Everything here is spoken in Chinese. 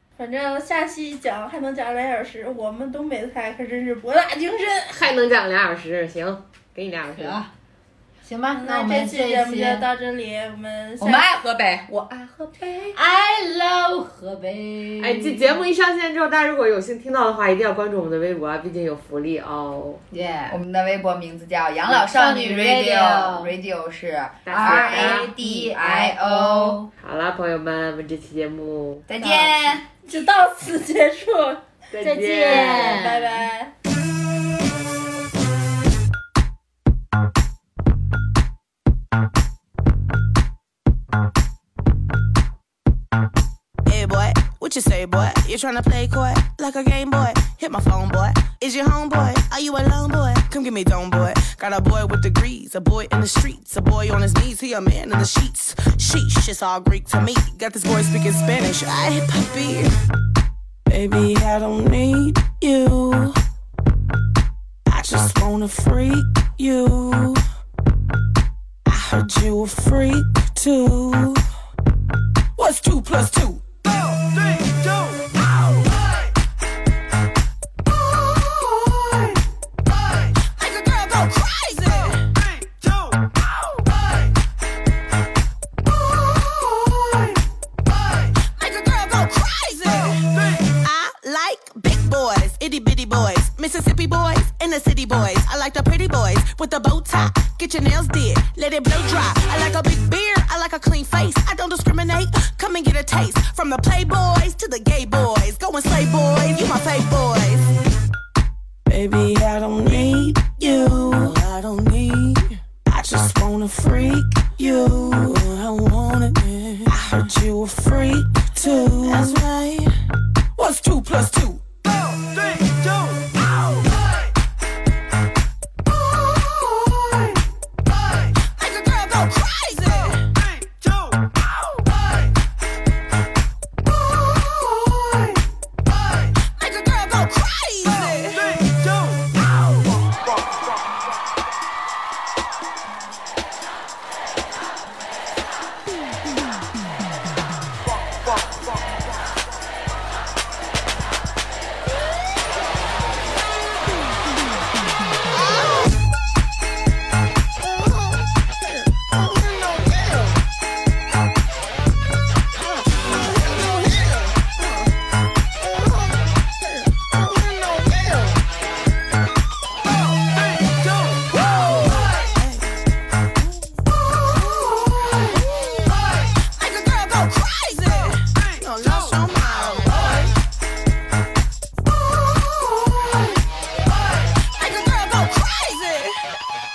反正下期讲还能讲俩小时，我们东北菜可真是博大精深。还能讲俩小时，行，给你俩小时。行吧，那我啊这们期一节目期就到这里，我们下我们爱河北，我爱。 I love 河北。哎，这节目一上线之后，大家如果有幸听到的话，一定要关注我们的微博啊，毕竟有福利哦。我耶，们的微博名字叫养老少女 Radio，Radio 是 R 大 A 家啊 D I O。好啦，朋友们，我们这期节目再见。就到此结束，再再见拜拜。 Hey boy, what you say, boy? You tryna play coy like a game boy? Hit my phone, boy. Is your homeboy? Are you alone, boy? Come get me dome, boy. Got a boy with degrees, a boy in the streets, a boy on his knees. He a man in the sheets. Sheesh, it's all Greek to me. Got this boy speaking Spanish. I puppy. Baby, I don't need you. I just wanna freak you. I heard you a freak too. What's two plus two? I like big boys, itty bitty boys, Mississippi boys, inner city boys. I like the pretty boys with the bow tie. Get your nails did, let it blow dry. I like a big beard, I like a clean face. I don't discriminate, come and get a taste. From the playboys to the gay boys, go and slay boys, you my fave boys. Baby, I don't need you. I don't need. I just wanna freak you. I want it. I heard you a freak too. That's right. What's two plus two? Make a girl go crazy. Make a girl go crazy. Make a girl go crazy.